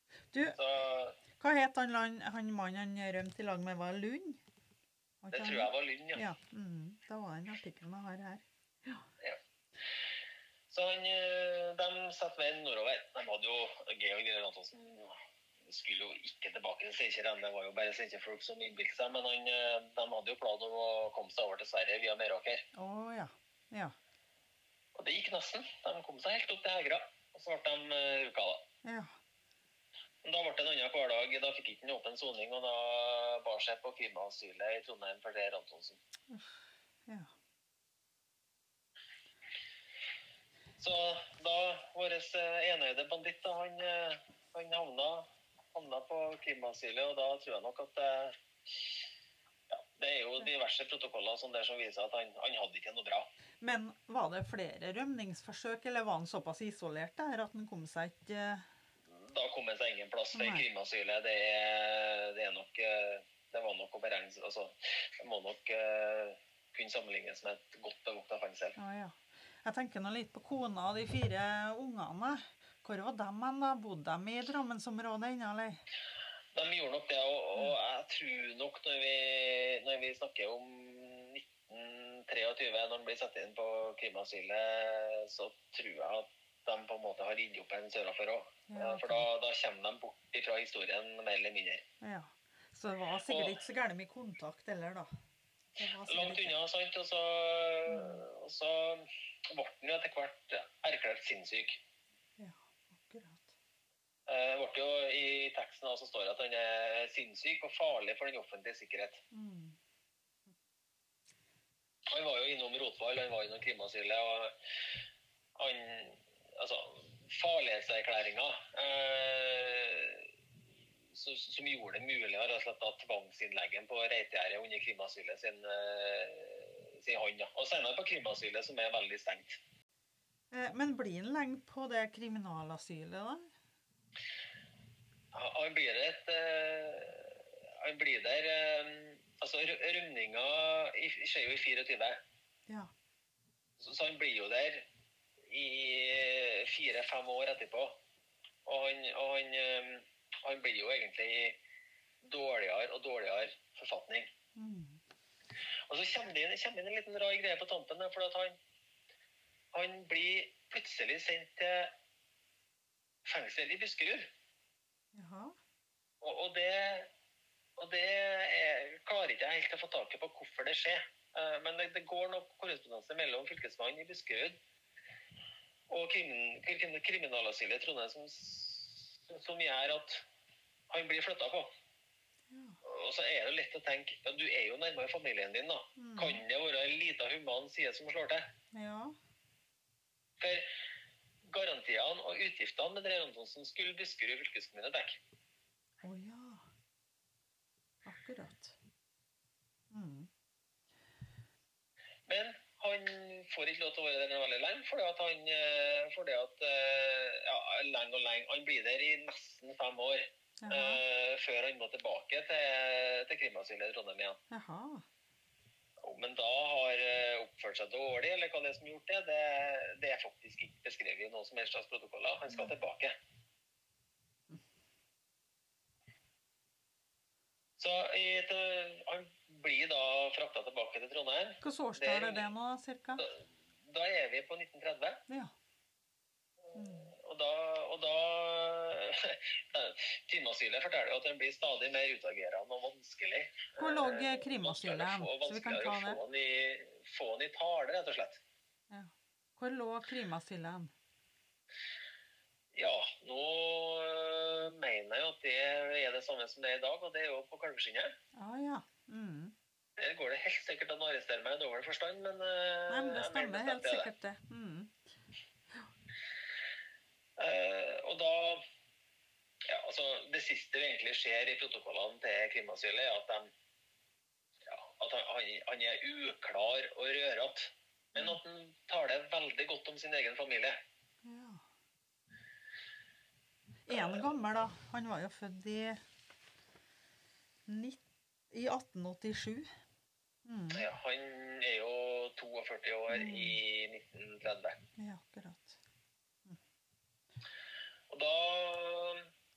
Du, Så hva het han, han mannen han rømte i lag med? Var Lund? Det tror jeg var Lund, ja. Ja. Mm, det var en artikkel jeg har her. Så han, eh, de setter veien nordover. De hadde jo Georg Dreyer Antonsen skulle jo ikke tilbake til Steinkjer, det var jo bare Steinkjer-folk som innbilte seg. Men han, eh, de hadde jo planer om å komme seg over til Sverige via Meråker. Å ja. Ja. Og det gikk nesten. De kom seg helt opp til Hegra. Og så ble de eh, ruka, da. Ja. Da ble det en annen hverdag. Da fikk ikke han åpen soning, og da bar seg på klimaasylet i Trondheim for Geir Antonsen. Ja. Så da vår eh, enøyde banditt, da, han, eh, han havna, havna på klimaasylet, og da tror jeg nok at eh, ja, Det er jo diverse protokoller som, der som viser at han, han hadde ikke noe bra. Men var det flere rømningsforsøk, eller var han såpass isolert der at han kom seg ikke Da kom han seg ingen plass for Nei. Det, det er nok Det var nok å beregne Altså, det må nok kunne sammenlignes med et godt bevokta fengsel. Ja, ja. Jeg tenker nå litt på kona og de fire ungene. Hvor var de hen, da? Bodde de i Drammensområdet ennå, eller? De gjorde nok det, og, og jeg tror nok når vi, når vi snakker om 1923, når han blir satt inn på krimaasylet, så tror jeg at de på en måte har ridd opp en sørafor òg. Ja, For da, da kommer de bort fra historien mer eller mindre. Ja. Så det var sikkert ikke så gærent med kontakt heller, da. Langt unna, sant. Og så, og så ble han jo etter hvert erklært sinnssyk. Ja, akkurat. Eh, ble jo I teksten også står det at han er sinnssyk og farlig for den offentlige sikkerhet. Mm. Han var jo innom Rotvall, han var innom Krimasylet, og han Altså, farlighetserklæringa eh, som, som gjorde det mulig å ta tvangsinnleggen på Reitgjerdet under Krimasylet sin, eh, sin hånd. Og senere på Krimasylet, som er veldig stengt. Eh, Men blir han lenge på det kriminalasylet, da? Han han blir et eh, Han blir der Altså, rømninga skjer jo i 24. Ja. Så, så han blir jo der i fire-fem år etterpå. Og han, og han, han blir jo egentlig i dårligere og dårligere forfatning. Mm. Og så kommer det, kommer det en liten rar greie på tampen. For at han, han blir plutselig sendt til fengsel i Buskerud. Jaha. Og, og det, og det er, klarer ikke jeg helt å få taket på hvorfor det skjer. Eh, Men det, det går nok korrespondanse mellom fylkesmannen i Buskerud og krimin, krim- kriminalasylet i Trondheim som, som gjør at han blir flytta på. Ja. Og så er det lett å tenke ja, du er jo nærmere familien din, da. Mm. Kan det være en liten human side som slår til? Ja. For garantiene og utgiftene med Dreyer Antonsen skulle Buskerud fylkeskommune dekke. Å ja. Akkurat. Mm. Men han får ikke lov til å være der veldig lenge, fordi at han eh, fordi at, eh, ja, lenge og lenge. Han blir der i nesten fem år Eh, før han må tilbake til, til krimasylet i Trondheim igjen. Jaha. Om han da har eh, oppført seg dårlig, eller hva det er som har gjort det, det, det er faktisk ikke beskrevet i noen som helst slags protokoller. Han skal tilbake. Så i eh, han blir da frakta tilbake til Trondheim. Hvilket årstall er det nå, cirka? Da, da er vi på 1930. Ja. Mm. Og da, og da Krimasylet forteller jo at den blir stadig mer utagerende og vanskelig. Hvor lå Eh, krimasylet Så vi kan ta det. Få den i, få den i tale, rett og slett. Hvor lå krimasylet? Ja, nå øh, mener jeg at det er det samme som det er i dag, og det er jo på Kalveskinnet. Ah, ja. Mm. Der går det helt sikkert an å arrestere meg i dobbel forstand, men øh, Nei, men det stemmer helt er sikkert, det. Mm. Uh, og da ja, altså, Det siste vi egentlig ser i protokollene til krimasylet, er at, de, ja, at han, han, er uklar og rørete. Men at han taler veldig godt om sin egen familie. Ja. Er han gammel, da? Han var jo født i, nitt- i 1887. Mm. Ja, han er jo 42 år Mm. i 1930. Ja, akkurat. Og da